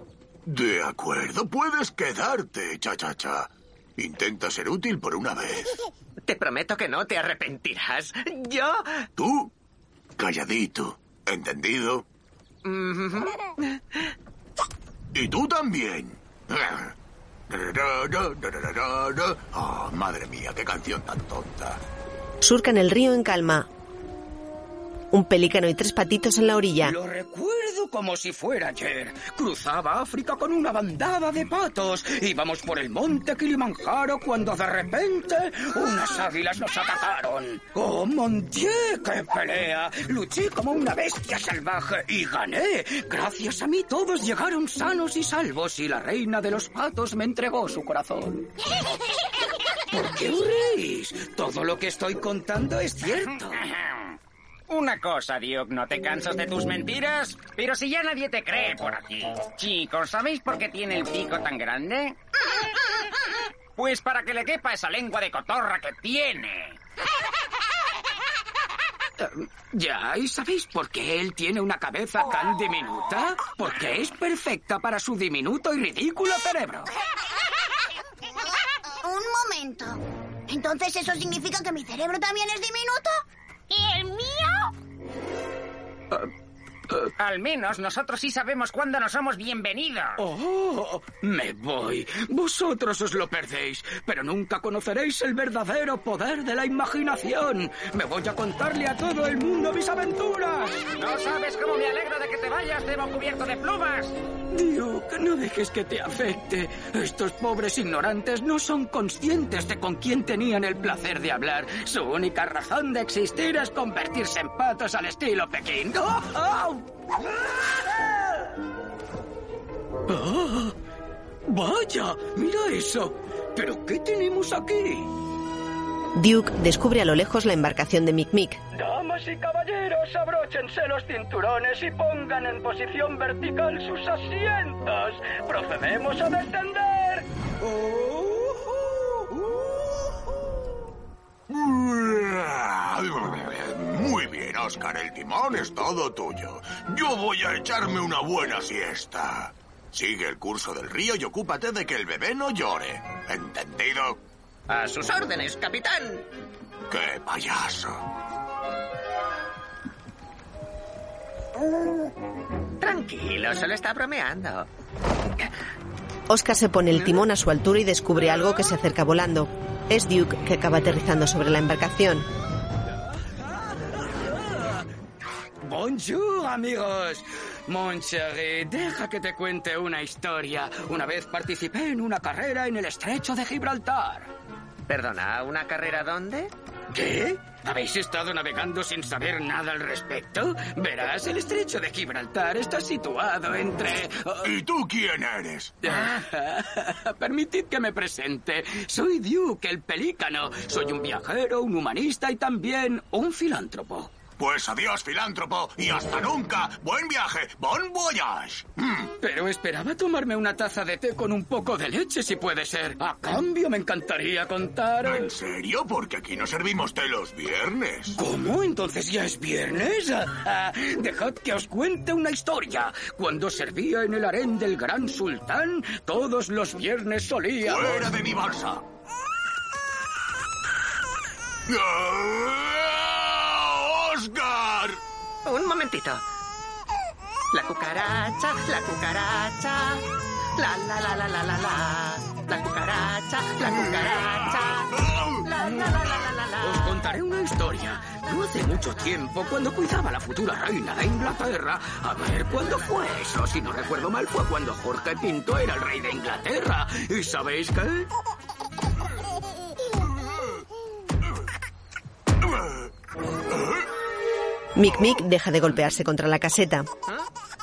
De acuerdo, puedes quedarte, cha-cha-cha. Intenta ser útil por una vez. Te prometo que no te arrepentirás. Yo. Tú, calladito. ¿Entendido? Y tú también. Oh, madre mía, qué canción tan tonta. Surcan el río en calma. Un pelícano y tres patitos en la orilla. Lo recuerdo como si fuera ayer. Cruzaba África con una bandada de patos. Íbamos por el monte Kilimanjaro cuando de repente unas águilas nos atacaron. ¡Oh, mon Dieu, qué pelea! Luché como una bestia salvaje y gané. Gracias a mí todos llegaron sanos y salvos y la reina de los patos me entregó su corazón. ¿Por qué os? Todo lo que estoy contando es cierto. Una cosa, Duke, ¿no te cansas de tus mentiras? Pero si ya nadie te cree por aquí. Chicos, ¿sabéis por qué tiene el pico tan grande? Pues para que le quepa esa lengua de cotorra que tiene. Eh, ya, ¿y sabéis por qué él tiene una cabeza tan diminuta? Porque es perfecta para su diminuto y ridículo cerebro. Un momento. Entonces eso significa que mi cerebro también es diminuto. ¿Y el mío? Al menos nosotros sí sabemos cuándo no somos bienvenidos. Oh, me voy. Vosotros os lo perdéis, pero nunca conoceréis el verdadero poder de la imaginación. Me voy a contarle a todo el mundo mis aventuras. No sabes cómo me alegro de que te vayas, Debo cubierto de plumas. Duke, no dejes que te afecte. Estos pobres ignorantes no son conscientes de con quién tenían el placer de hablar. Su única razón de existir es convertirse en patos al estilo Pekín. ¡Oh, oh! ¡Ah! ¡Vaya! ¡Mira eso! ¿Pero qué tenemos aquí? Duke descubre a lo lejos la embarcación de Mick Mick. Damas y caballeros, abróchense los cinturones y pongan en posición vertical sus asientos. Procedemos a descender. Muy bien, Oscar, el timón es todo tuyo. Yo voy a echarme una buena siesta. Sigue el curso del río y ocúpate de que el bebé no llore. ¿Entendido? A sus órdenes, capitán. ¡Qué payaso! Tranquilo, solo está bromeando. Oscar se pone el timón a su altura y descubre algo que se acerca volando. Es Duke que acaba aterrizando sobre la embarcación. Bonjour, amigos. Mon chéri, deja que te cuente una historia. Una vez participé en una carrera en el estrecho de Gibraltar. Perdona, ¿una carrera dónde? ¿Qué? ¿Habéis estado navegando sin saber nada al respecto? Verás, el estrecho de Gibraltar está situado entre... ¿Y tú quién eres? Permitid que me presente. Soy Duke, el pelícano. Soy un viajero, un humanista y también un filántropo. Pues adiós, filántropo, y hasta nunca. Buen viaje, bon voyage. Mm. Pero esperaba tomarme una taza de té con un poco de leche, si puede ser. A cambio, me encantaría contar... ¿En serio? Porque aquí no servimos té los viernes. ¿Cómo? ¿Entonces ya es viernes? Dejad que os cuente una historia. Cuando servía en el harén del gran sultán, todos los viernes solía... ¡Fuera de mi balsa! ¡Oscar! Un momentito. La cucaracha, la cucaracha. La la la la la la la. La cucaracha, la cucaracha. La la la la la la. Os contaré una historia. No hace mucho tiempo, cuando cuidaba a la futura reina de Inglaterra. A ver, ¿cuándo fue eso? Si no recuerdo mal, fue cuando Jorge V era el rey de Inglaterra. ¿Y sabéis qué? Mick Mick deja de golpearse contra la caseta.